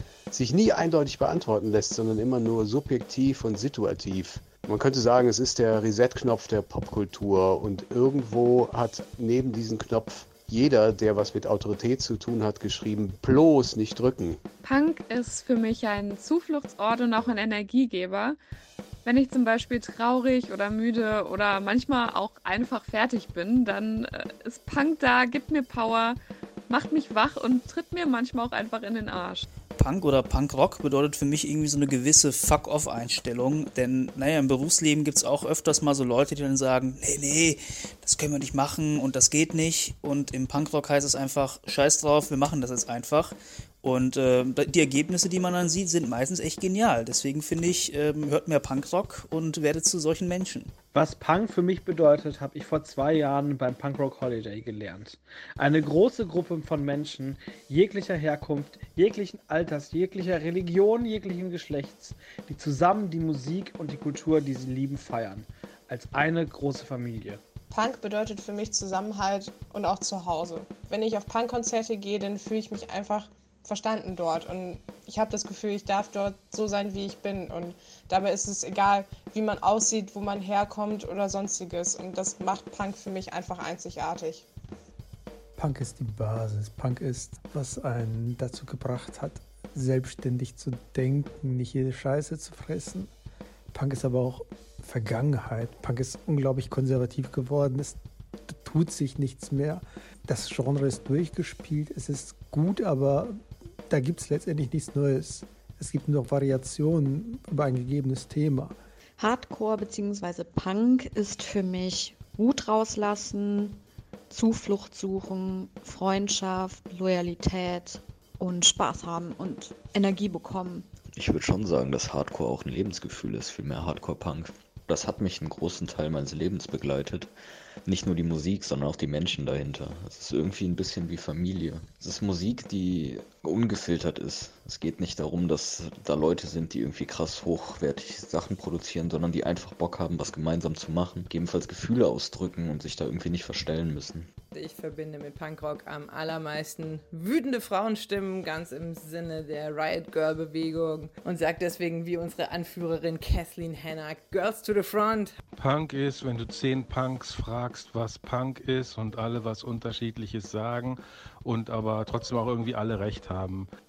sich nie eindeutig beantworten lässt, sondern immer nur subjektiv und situativ. Man könnte sagen, es ist der Reset-Knopf der Popkultur und irgendwo hat neben diesem Knopf jeder, der was mit Autorität zu tun hat, geschrieben, bloß nicht drücken. Punk ist für mich ein Zufluchtsort und auch ein Energiegeber. Wenn ich zum Beispiel traurig oder müde oder manchmal auch einfach fertig bin, dann äh, ist Punk da, gibt mir Power, macht mich wach und tritt mir manchmal auch einfach in den Arsch. Punk oder Punkrock bedeutet für mich irgendwie so eine gewisse Fuck-off-Einstellung. Denn, naja, im Berufsleben gibt es auch öfters mal so Leute, die dann sagen, nee, nee, das können wir nicht machen und das geht nicht. Und im Punkrock heißt es einfach, scheiß drauf, wir machen das jetzt einfach. Und äh, die Ergebnisse, die man dann sieht, sind meistens echt genial. Deswegen finde ich, äh, hört mehr Punkrock und werdet zu solchen Menschen. Was Punk für mich bedeutet, habe ich vor zwei Jahren beim Punkrock Holiday gelernt. Eine große Gruppe von Menschen jeglicher Herkunft, jeglichen Alters, jeglicher Religion, jeglichen Geschlechts, die zusammen die Musik und die Kultur, die sie lieben, feiern. Als eine große Familie. Punk bedeutet für mich Zusammenhalt und auch Zuhause. Wenn ich auf Punkkonzerte gehe, dann fühle ich mich einfach verstanden dort. Und ich habe das Gefühl, ich darf dort so sein, wie ich bin. Und dabei ist es egal, wie man aussieht, wo man herkommt oder sonstiges. Und das macht Punk für mich einfach einzigartig. Punk ist die Basis. Punk ist, was einen dazu gebracht hat, selbstständig zu denken, nicht jede Scheiße zu fressen. Punk ist aber auch Vergangenheit. Punk ist unglaublich konservativ geworden. Es tut sich nichts mehr. Das Genre ist durchgespielt. Es ist gut, aber da gibt es letztendlich nichts Neues. Es gibt nur Variationen über ein gegebenes Thema. Hardcore bzw. Punk ist für mich Wut rauslassen, Zuflucht suchen, Freundschaft, Loyalität und Spaß haben und Energie bekommen. Ich würde schon sagen, dass Hardcore auch ein Lebensgefühl ist, viel mehr Hardcore-Punk. Das hat mich einen großen Teil meines Lebens begleitet nicht nur die Musik, sondern auch die Menschen dahinter. Es ist irgendwie ein bisschen wie Familie. Es ist Musik, die ungefiltert ist. Es geht nicht darum, dass da Leute sind, die irgendwie krass hochwertig Sachen produzieren, sondern die einfach Bock haben, was gemeinsam zu machen, gegebenenfalls Gefühle ausdrücken und sich da irgendwie nicht verstellen müssen. Ich verbinde mit Punkrock am allermeisten wütende Frauenstimmen, ganz im Sinne der Riot Girl Bewegung und sage deswegen wie unsere Anführerin Kathleen Hanna, Girls to the Front. Punk ist, wenn du zehn Punks fragst, was Punk ist und alle was unterschiedliches sagen und aber trotzdem auch irgendwie alle recht haben.